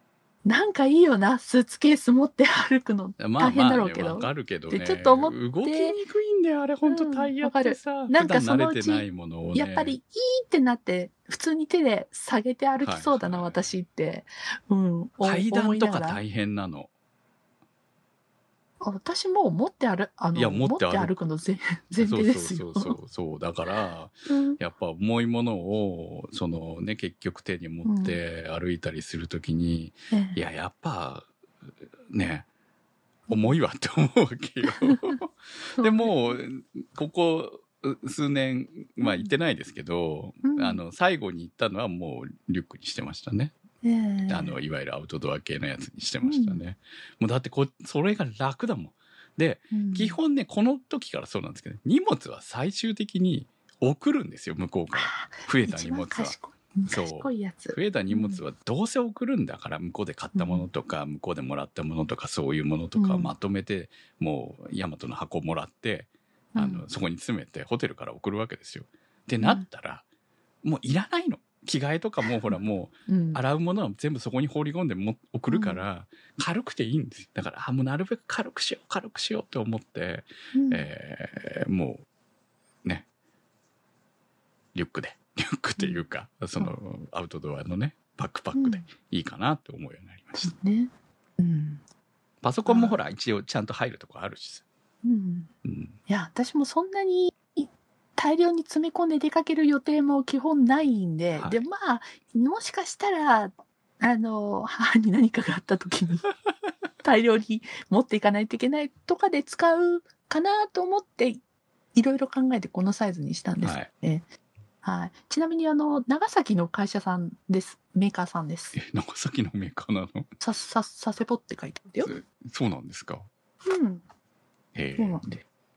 なんかいいよな、スーツケース持って歩くの。まあ大変まだあろうね、けどわかるけどでね。ちょっと思って動きにくいんだよ、あれ本当タイヤってさ、んなんか普そ段の慣うちれてないものをね。やっぱりいいってなって、普通に手で下げて歩きそうだな、はいはい私って。うん、お階思段いとながから大変なの。私も持って歩、あの、いや持持っってて歩く歩くの前 前提ですそよう。そうそうそう。だから、うんやっぱ重いものを、そのね、結局手に持って歩いたりするときに、えいや、やっぱ、ね、重いわって思うわけ よ。えで、もう、ここう数年、まあ行ってないですけど、うんあの、最後に行ったのはもうリュックにしてましたね。ええあの、いわゆるアウトドア系のやつにしてましたね。もうだってこ、それが楽だもん。で、うん基本ね、この時からそうなんですけど、荷物は最終的に送るんですよ、向こうから。増えた荷一番物は。賢いうんそう賢いやつ。増えた荷物はどうせ送るんだから、向こうで買ったものとか、向こうでもらったものとか、そういうものとかうんまとめて、もう、ヤマトの箱もらって、うんあの、そこに詰めて、ホテルから送るわけですよ。ってなったら、もういらないの。着替えとかも、ほら、もう、うん洗うものは全部そこに放り込んでも送るから、軽くていいんですよ。だから、あ、もうなるべく軽くしよう、軽くしようって思って、うんえーもう、ね、リュックで、 リュックっていうか、その、アウトドアのね、バックパックでいいかなって思うようになりました。うんね。うん。パソコンもほら、一応ちゃんと入るとこあるしさ。うん。うん。いや、私もそんなに大量に詰め込んで出かける予定も基本ないんで、はいで、まあ、もしかしたら、あの、母に何かがあった時 に、大量に持っていかないといけないとかで使うかなと思って、いろいろ考えてこのサイズにしたんです。ははい。い。ちなみに、あの、長崎の会社さんです。メーカーさんですえ。、長崎のメーカーなのさ、さ、させぼって書いてあるよ。そうなんですか。うん。へえそうなんです。